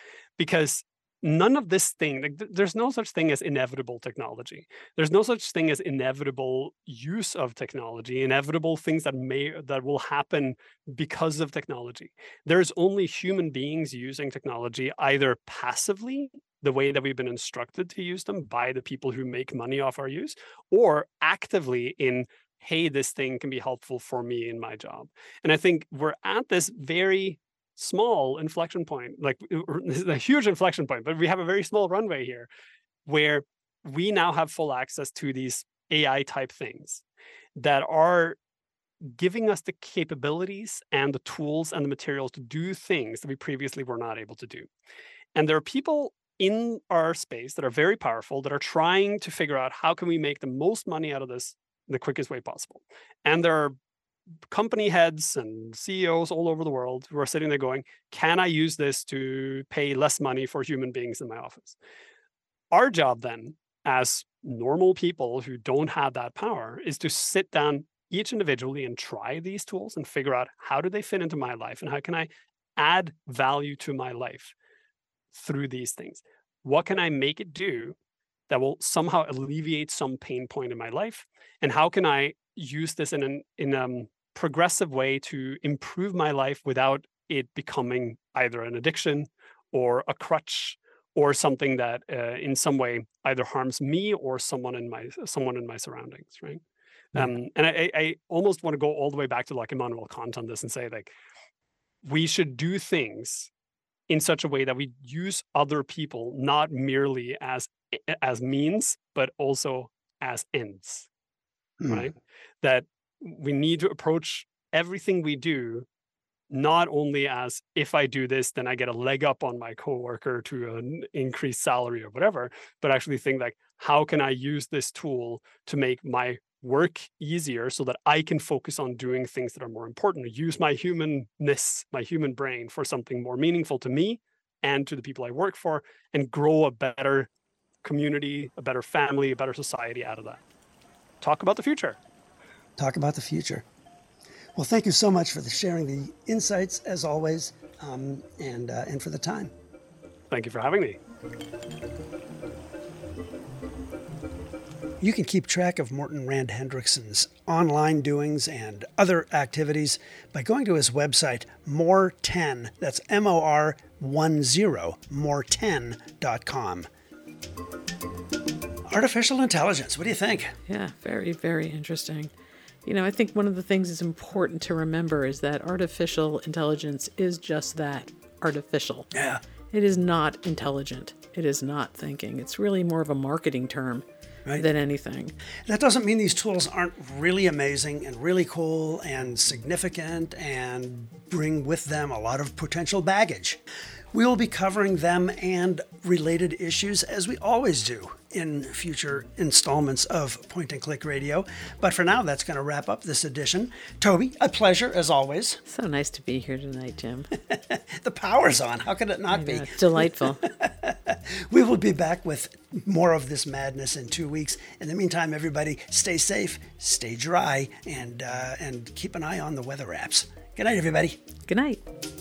Because none of this thing like th- there's no such thing as inevitable technology. There's no such thing as inevitable use of technology inevitable things that may that will happen because of technology. There's only human beings using technology either passively the way that we've been instructed to use them by the people who make money off our use or actively in hey this thing can be helpful for me in my job. And i think we're at this very small inflection point like this is a huge inflection point but we have a very small runway here where we now have full access to these ai type things that are giving us the capabilities and the tools and the materials to do things that we previously were not able to do. And there are people in our space that are very powerful that are trying to figure out how can we make the most money out of this the quickest way possible and there are company heads and CEOs all over the world who are sitting there going, Can I use this to pay less money for human beings in my office? Our job then, as normal people who don't have that power, is to sit down each individually and try these tools and figure out how do they fit into my life and how can I add value to my life through these things? What can I make it do that will somehow alleviate some pain point in my life? And how can I use this in an in a progressive way to improve my life without it becoming either an addiction or a crutch or something that uh, in some way either harms me or someone in my someone in my surroundings right um, and I, I I almost want to go all the way back to like Immanuel Kant on this and say like we should do things in such a way that we use other people not merely as as means but also as ends Hmm. right? That we need to approach everything we do not only as if I do this, then I get a leg up on my coworker to an increased salary or whatever, but actually think like, how can I use this tool to make my work easier so that I can focus on doing things that are more important, use my humanness, my human brain for something more meaningful to me and to the people I work for, and grow a better community, a better family, a better society out of that. Talk about the future. Talk about the future. Well, thank you so much for the sharing the insights as always, um, and uh, and for the time. Thank you for having me. You can keep track of Morten Rand-Hendriksen's online doings and other activities by going to his website, mor10, that's M O R 10, mor10.com. Artificial intelligence, what do you think? Yeah, very, very interesting. You know, I think one of the things that's important to remember is that artificial intelligence is just that artificial. Yeah. It is not intelligent. It is not thinking. It's really more of a marketing term Right. than anything. That doesn't mean these tools aren't really amazing and really cool and significant and bring with them a lot of potential baggage. We will be covering them and related issues as we always do in future installments of Point and Click Radio. But for now, that's going to wrap up this edition. Toby, a pleasure as always. So nice to be here tonight, Jim. The power's on. How could it not be? Delightful. We will be back with more of this madness in two weeks. In the meantime, everybody, stay safe, stay dry, and uh, and keep an eye on the weather apps. Good night, everybody. Good night.